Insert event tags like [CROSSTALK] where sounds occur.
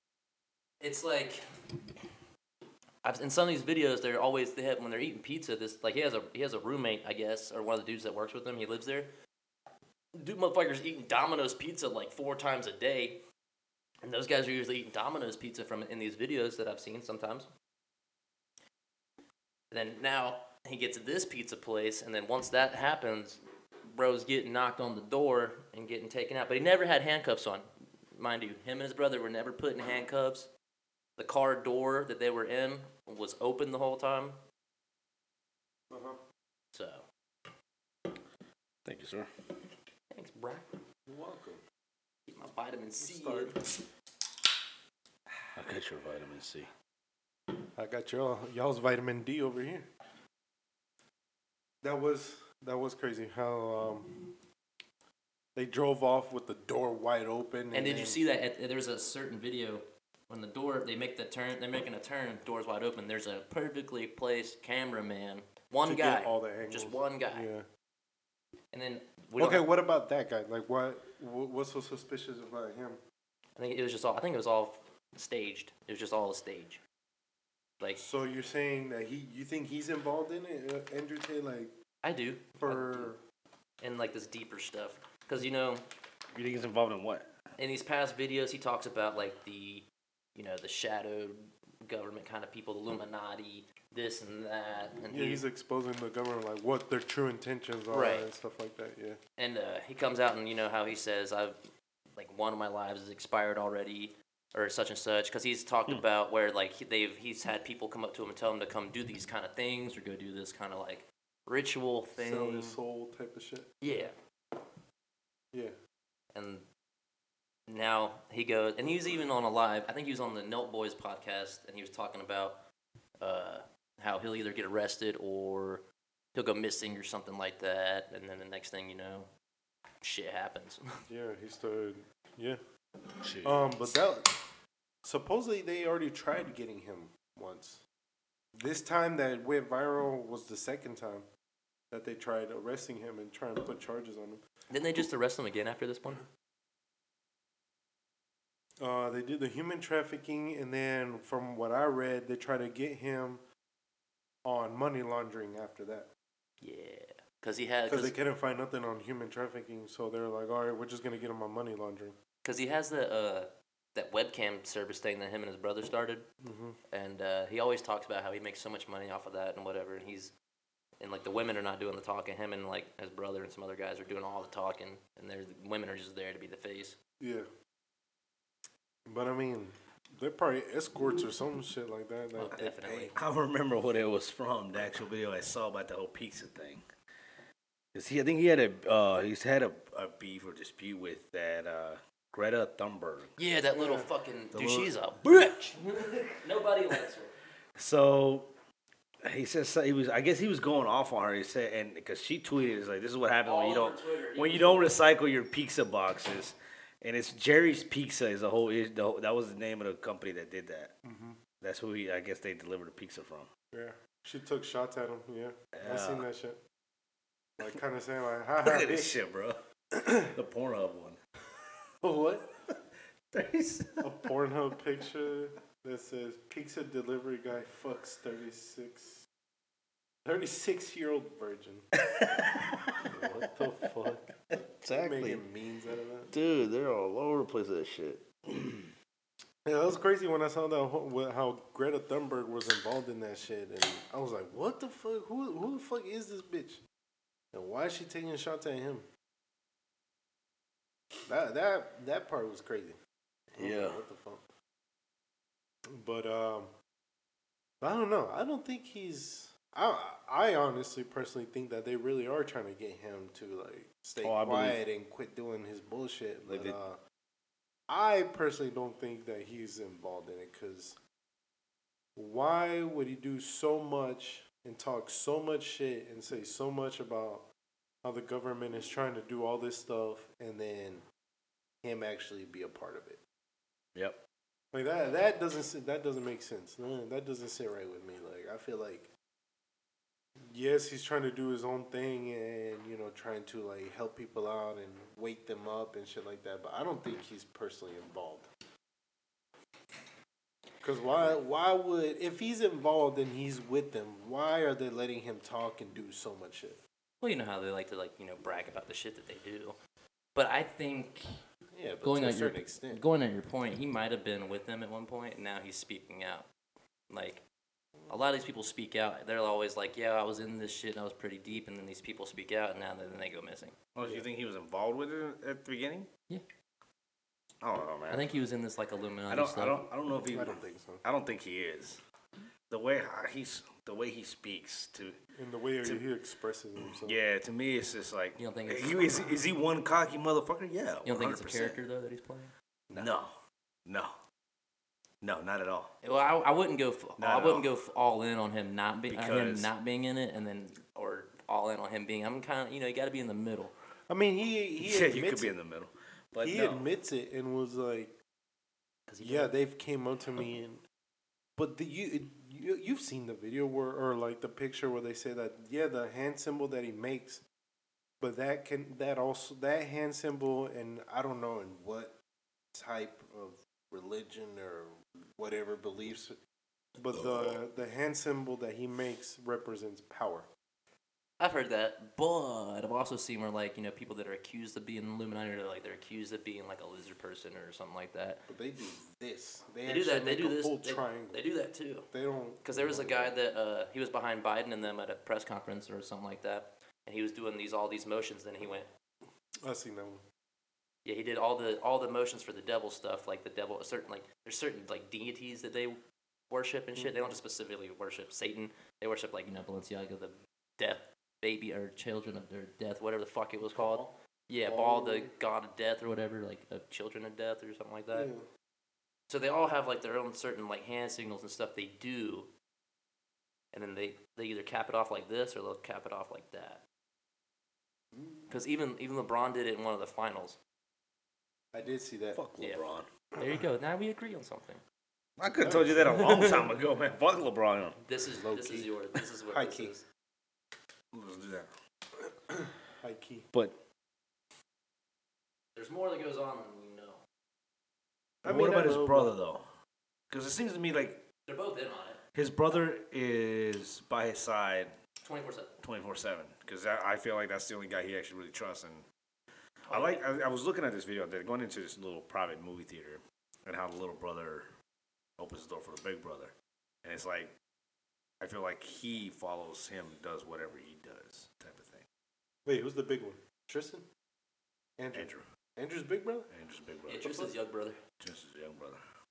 it's like. I've, in some of these videos, they're always they have when they're eating pizza. This like he has a he has a roommate, I guess, or one of the dudes that works with him. He lives there. Dude, motherfuckers eating Domino's pizza like four times a day, and those guys are usually eating Domino's pizza from in these videos that I've seen sometimes. And then now he gets to this pizza place, and then once that happens, bro's getting knocked on the door and getting taken out. But he never had handcuffs on, mind you. Him and his brother were never put in handcuffs. The car door that they were in was open the whole time. Uh-huh. So Thank you, sir. thanks, bro. You're welcome. Get my vitamin C. Start. in. I got your vitamin C. I got y'all y'all's vitamin D over here. That was that was crazy how um they drove off with the door wide open. And did you then- see that? At, there's a certain video when the door they make the turn, they're making a turn, doors wide open. There's a perfectly placed cameraman, one to guy, get all the angles? just one guy, Yeah. and then we don't okay, have- what about that guy? Like, what wh- what's so suspicious about him? I think it was just all. I think it was all staged. It was just all a stage. Like So you're saying that he you think he's involved in it, uh, Andrew Tate, like I do, for and like this deeper stuff, because you know, You think he's involved in what? in these past videos, he talks about like the, you know, the shadow government kind of people, the Illuminati, this and that, and yeah, he- he's exposing the government, like what their true intentions are Right. and stuff like that. Yeah. and uh, he comes out and you know how he says i've like one of my lives has expired already or such and such because he's talked about where like he- they've he's had people come up to him and tell him to come do these kind of things or go do this kind of like ritual thing Sell his soul type of shit. yeah Yeah. and now he goes and he was even on a live i think he was on the Nelt boys podcast and he was talking about uh, how he'll either get arrested or he'll go missing or something like that and then the next thing you know shit happens [LAUGHS] Yeah, he started. Yeah. Shit. Um, but that supposedly they already tried getting him once. This time that went viral was the second time that they tried arresting him and trying to put charges on him. Didn't they just arrest him again after this one? Uh, they did the human trafficking, and then from what I read, they tried to get him on money laundering after that Yeah, because he had because they because couldn't find nothing on human trafficking. So they're like, all right, we're just gonna get him on money laundering. he has the uh, that webcam service thing that him and his brother started, Mm-hmm. and uh, he always talks about how he makes so much money off of that and whatever, and he's and like the women are not doing the talking. Him and like his brother and some other guys are doing all the talking, and there's the women are just there to be the face. Yeah. But I mean, they're probably escorts or some shit like that. Oh, Like, they definitely. I don't remember what it was from. The actual video I saw about the whole pizza thing. Cause he, I think he had a, uh, he's had a, a beef or dispute with that uh, Greta Thunberg. Yeah, that little fucking The dude, little- she's a bitch. Nobody likes her. So he says so he was. I guess he was going off on her. He said, and because she tweeted, "Is like this is what happens when All you over don't Twitter, he when you don't recycle your pizza boxes." And it's Jerry's Pizza is the whole is the whole, that was the name of the company that did that. That's who he. I guess they delivered the pizza from. yeah. She took shots at him. Yeah. I seen Yeah. that shit. Like, kind of saying, [LAUGHS] like, ha ha. Look at this bitch." shit, [CLEARS THROAT] bro. the Pornhub one. What? There's- A Pornhub picture that says pizza delivery guy fucks 36. 36 year old virgin. [LAUGHS] what the fuck? exactly, Making memes out of that. dude. They're all over the place with that shit. Yeah, that was crazy when I saw that wh- wh- how Greta Thunberg was involved in that shit, and I was like, "What the fuck? Who who the fuck is this bitch? And why is she taking shots at him?" That that that part was crazy. I was like, Yeah. what the fuck? But um, I don't know. I don't think he's. I I honestly personally think that they really are trying to get him to like stay Oh, I believe- quiet and quit doing his bullshit. But, Like they- uh, I personally don't think that he's involved in it because why would he do so much and talk so much shit and say so much about how the government is trying to do all this stuff and then him actually be a part of it? Yep. Like that that doesn't sit- that doesn't make sense. None- That doesn't sit right with me. Like I feel like yes, he's trying to do his own thing and you know trying to like help people out and wake them up and shit like that, but I don't think he's personally involved. Cuz why why would if he's involved and he's with them, why are they letting him talk and do so much shit? Well, you know how they like to like you know brag about the shit that they do, but I think Yeah, but Going to a on your- certain extent. Going at your point, he might have been with them at one point, and now he's speaking out. Like, a lot of these people speak out. They're always like, "Yeah, I was in this shit and I was pretty deep," and then these people speak out, and now then they go missing. Oh, you think he was involved with it at the beginning? Yeah. I don't know, man. I think he was in this like Illuminati I don't, stuff. I don't, I don't know if he. I don't think so. I don't think he is. The way how he's, the way he speaks to, In the way he expresses himself. yeah, to me, it's just like. You don't think it's- you, is, is he one cocky motherfucker? Yeah. You don't think it's a 100%. character though that he's playing? No, no, no, not at all. Well, I, I wouldn't go. F- Not I at wouldn't go f- all in on him not being him Because- not being in it, and then or all in on him being. I'm kind of you know you got to be in the middle. I mean, he he [LAUGHS] yeah, admits you could be it. in the middle, but he no. admits it and was like, 'Cause he Oh. "Yeah, they've came up to me and." But the, you, you you've seen the video where or like the picture where they say that yeah the hand symbol that he makes, but that can that also that hand symbol and I don't know in what type of religion or whatever beliefs, but Oh. the the hand symbol that he makes represents power. I've heard that, but I've also seen where like you know people that are accused of being Illuminati or like they're accused of being like a lizard person or something like that. But they do this. They, They do that. They make do a this. Full They, triangle. they do that too. They don't. Because there was a guy that uh, he was behind Biden and them at a press conference or something like that, and he was doing these all these motions. Then he went, I seen that one. yeah, he did all the all the motions for the devil stuff, like the devil. Certain like there's certain like deities that they worship and shit. They don't just specifically worship Satan. They worship like you know Balenciaga, the death baby or children of their death, whatever the fuck it was called. Yeah, Baal, the Baal. god of death or whatever, like of children of death or something like that. Yeah. So they all have like their own certain like hand signals and stuff they do, and then they they either cap it off like this or they'll cap it off like that. Because even even LeBron did it in one of the finals. I did see that. Fuck Yeah. LeBron. There you go. Now we agree on something. I could have told you that a long time ago, man. [LAUGHS] Fuck LeBron. This is Low this key. is yours. This is High what this key. is. Let's do that. High key. But There's more that goes on than we know. I mean, what about I his know, brother though? Because it seems to me like They're both in on it, his brother is by his side twenty four seven. twenty four seven. Because I, I feel like that's the only guy he actually really trusts. And I like I, I was looking at this video. They're going into this little private movie theater, and how the little brother opens the door for the big brother, and it's like I feel like he follows him, does whatever he does, type of thing. Wait, who's the big one? Tristan? Andrew. Andrew, Andrew's big brother? Andrew's big brother, Yeah, Tristan's young brother. Tristan's young brother.